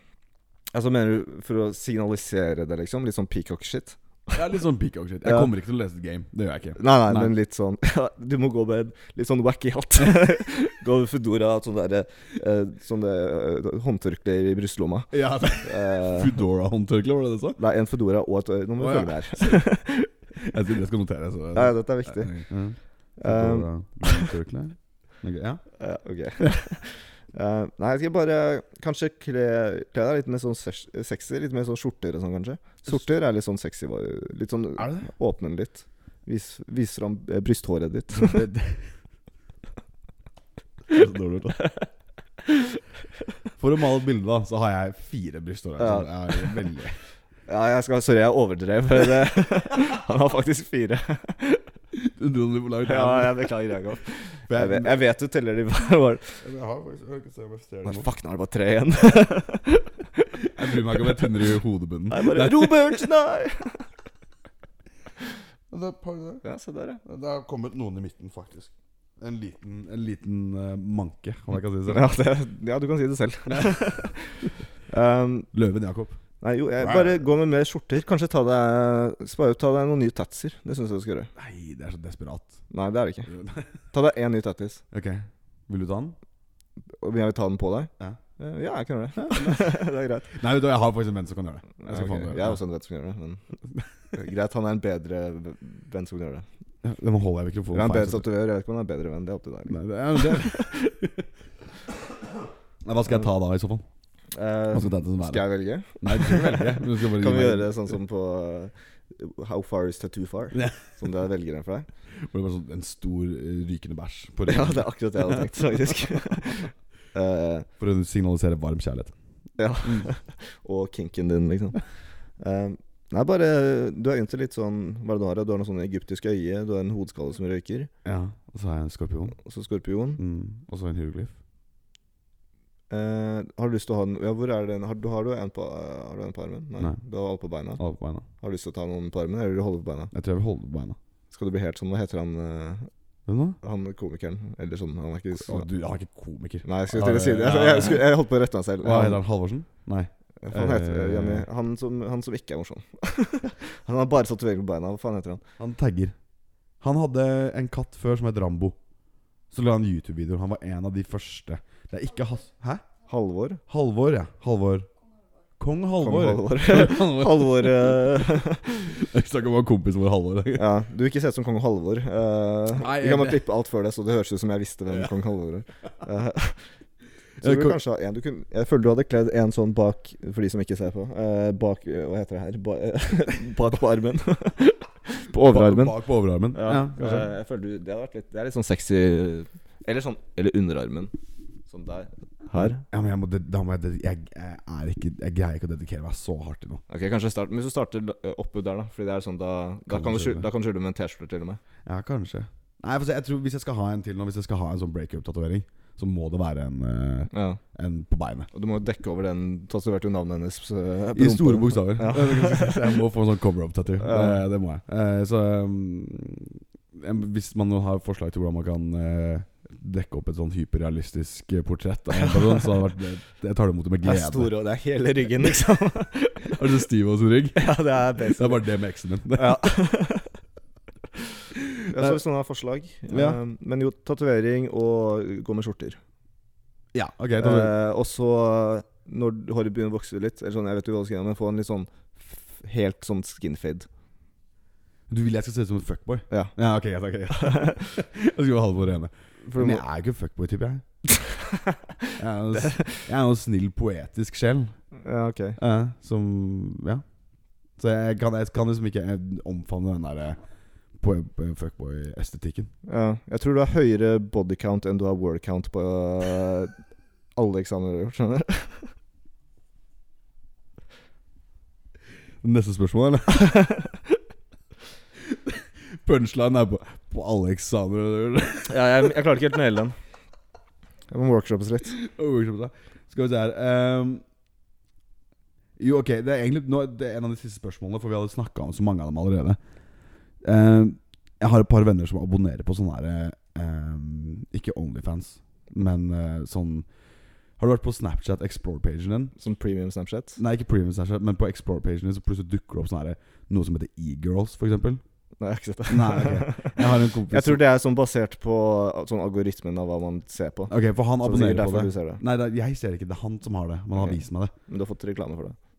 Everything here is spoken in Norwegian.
Altså, mener du for å signalisere det, liksom? Litt sånn peacock-shit? Jeg er litt sånn peacock shit. Jeg Ja. kommer ikke til å lese et game. Det gjør jeg ikke. Nei, nei, Nei. men litt sånn ja, Du må gå med en litt sånn wacky hatt. gå med Foodora og sånn derre eh, Sånn eh, håndtørkle i brystlomma. Ja, Eh, Foodora-håndtørkle, var det det du sa? Nei, en Foodora og et Nå må du Å, følge ja. med her. Jeg tror det skal notere. Så. Nei, dette er viktig. Ja. Um, Foodora-håndtørkle. Ok, Ja. Ja, ok. Eh, nei, jeg skal bare kanskje kle, kle deg litt mer sånn ses- sexy. Litt mer sånn skjorter og sånn, kanskje. Sorter er litt sånn sexy. var- Litt sånn Er det det? åpne den litt. Vis, vis fram eh, brysthåret ditt. Det, det. Det er så dårlig gjort, da. For å male et bilde, da, så har jeg fire brysthår. Ja. Ja. Jeg er veldig Ja, jeg skal, sorry, jeg overdrev. Det, han har faktisk fire. Undrende hvor langt Ja, jeg er. jeg beklager, Jakob. For Jeg, jeg, vet- jeg vet du teller de hver var jeg har faktisk jeg kan ikke se om jeg ser Nei, det nå. Fuck, nå er det bare tre igjen. Jeg bryr meg ikke om jeg tynner i hodebunnen. Nei, bare Robert, nei! Det er et par der. Ja, se der, ja. Det har kommet noen i midten, faktisk. En liten, en liten eh, manke, om jeg kan si det sånn. selv. Ja, det, ja, du kan si det selv. um, Løven Jakob. Nei, jo, jeg Wow. bare gå med mer skjorter. Kanskje ta deg Spare opp, ta deg noen nye tatser. Det syns jeg du skal gjøre. Nei, det er så desperat. Nei, det er det ikke. Ta deg én ny tattis. ok, vil du ta den? Og jeg vil ta den på deg? Ja. Eh, Ja, jeg kan gjøre det. det er greit. Nei, vet du, hva, jeg har faktisk en venn som kan gjøre det. Jeg skal Ja, ok. faen gjøre det. Jeg er også en venn som gjør det, men Greit, han er en bedre v- venn som gjør det. Ja, Nå holder jeg Eller mikrofonen han er feil, bedre så- tatoverer, jeg vet ikke om han er bedre venn. Det er opp til deg. Nei, det er det. Nei, hva skal jeg ta da, i så fall? Eh, Hva skal dette være? skal jeg velge? Nei, du skal ikke velge. Du skal bare gi Kan vi meg- gjøre det sånn som på eh, How far is tattoo far? Ja. Som det er velgeren for deg? Hvor det bare sånn en stor eh, rykende bæsj på Ja, ryggen det er akkurat det jeg hadde tenkt, faktisk. Eh, for å signalisere varm kjærlighet. Mm. Ja. og kinken din, liksom. Eh, nei, bare Du er egentlig litt sånn Hva er det du har? ja? Du har noe sånn egyptisk øye, du har en hodeskalle som røyker, Ja, Og så har jeg en skorpion. og så skorpion. Mm. Og så en hieroglyf. Eh, har du lyst til å ha den Ja, hvor er den? Har du, har du en på, eh, har du en på armen? Nei. Du har alle på beina. Alle på beina. Har du lyst til å ta noen på armen, eller vil du holde på beina? Jeg tror jeg vil holde på beina. Skal du bli helt sånn Hva heter han eh, Hvem da? Han komikeren? Eller sånn Han er ikke Å, sånn du, jeg er ikke komiker. Nei, jeg skulle til å si det. Ja, Jeg, ja, ja. jeg, skulle- jeg holdt på å rette meg selv. Hva heter han? han? Halvorsen? Nei. Hva faen heter Eh, Jenny? Han som, han som ikke er morsom. han har bare tatovering på beina. Hva faen heter han? Han tagger. Han hadde en katt før som het Rambo. Så la han YouTube-videoer. Han var en av de første. Det er ikke Has... Hæ? Halvor? Halvor, ja. Halvor. Kong Halvor. Kong Halvor. Halvor. Halvor eh, Jeg snakker om en kompis vår Halvor. Ja, du vil ikke se ut som kong Halvor. Eh, Nei, vi kan bare jeg- klippe alt før det, så det høres ut som jeg visste hvem kong Halvor var. Eh, Ja, så du vil kong- kanskje ha en, du kunne, jeg føler du hadde kledd en sånn bak, for de som ikke ser på. eh, bak eh, Hva heter det her? Ba, bak på armen. på overarmen. Bak på overarmen. Ja, kanskje. eh, jeg føler du, det, hadde vært litt, det er litt sånn sexy Eller sånn Eller underarmen. Sånn der. Her. ja men jeg, må, ded- da må jeg, ded- jeg, jeg, er ikke, jeg greier ikke å dedikere meg så hardt til noe. Ok, kanskje start Men hvis du starter eh, oppe der, da. Fordi det er sånn da Da Kan kan du du skjule- skjule. da kan du skjule med en T-skjorte, til og med. Ja, kanskje. Nei, for se, jeg tror Hvis jeg skal ha en til nå Hvis jeg skal ha en sånn breakup-tatovering, så må det være en, eh, Ja. en på beinet. Og du må jo dekke over den tatoverte navnet hennes. eh, på I store rumpa. bokstaver. Så jeg må få en sånn cover-up-tattoo. Ja. Det, det må jeg. Eh, Så mm, en- hvis man nå har forslag til hvordan man kan eh, dekke opp et sånn hyperrealistisk eh, portrett, av en person, så hadde det vært Jeg tar det imot med Det er glede. store, og det er hele ryggen, liksom. Er du så stiv og stor rygg? ja, det er basic. Det er bare det med eksen din. Ja. Jeg så sånne forslag. Ja. Eh, Men jo, tatovering og gå med skjorter. Ja, ok. Da, Eh, og så, når håret begynner å vokse litt, eller sånn, jeg vet ikke hva du skal gjøre, men få en litt sånn f- helt sånn skin fade. du vil jeg skal se ut som en fuckboy? Ja. Ja, ok. greit, ok, greit. Jeg skulle bare ha det på det rene. For du Men må, jeg er jo ikke en fuckboy-type, jeg. Jeg er jo s- jeg er jo en snill, poetisk sjel. ja, ok. eh, som Ja. Så jeg kan, jeg kan liksom ikke eh, omfavne den der eh, po- po- fuckboy-estetikken. Ja. Jeg tror du har høyere body count enn du har word count på eh, alle eksamener du har gjort, skjønner du? Neste spørsmål, eller? Punchline er på, på alle eksamener. Ja, jeg, jeg klarte ikke helt å naile den. Jeg må workshoppes litt. Og workshops, da. Skal vi se her ehm, Jo, ok. Det er egentlig nå, det er en av de siste spørsmålene, for vi hadde snakka om så mange av dem allerede. Ehm, jeg har et par venner som abonnerer på sånne her ehm, Ikke Onlyfans, men eh, sånn Har du vært på Snapchat Explore-pagen din? Som premium Snapchat. Nei, ikke premium Snapchat, men på Explore-pagen din Så plutselig dukker det opp sånne her, noe som heter e-girls, for eksempel Nei, jeg har ikke sett det. Nei, ok. Jeg har en kompis Jeg tror det er sånn basert på sånn algoritmen av hva man ser på. Ok, for han Så det er abonnerer på sikkert derfor det. du ser det. Nei, det er, jeg ser det ikke. Det er han som har det. Men han har Ok. vist meg det. Men du har fått reklame for det.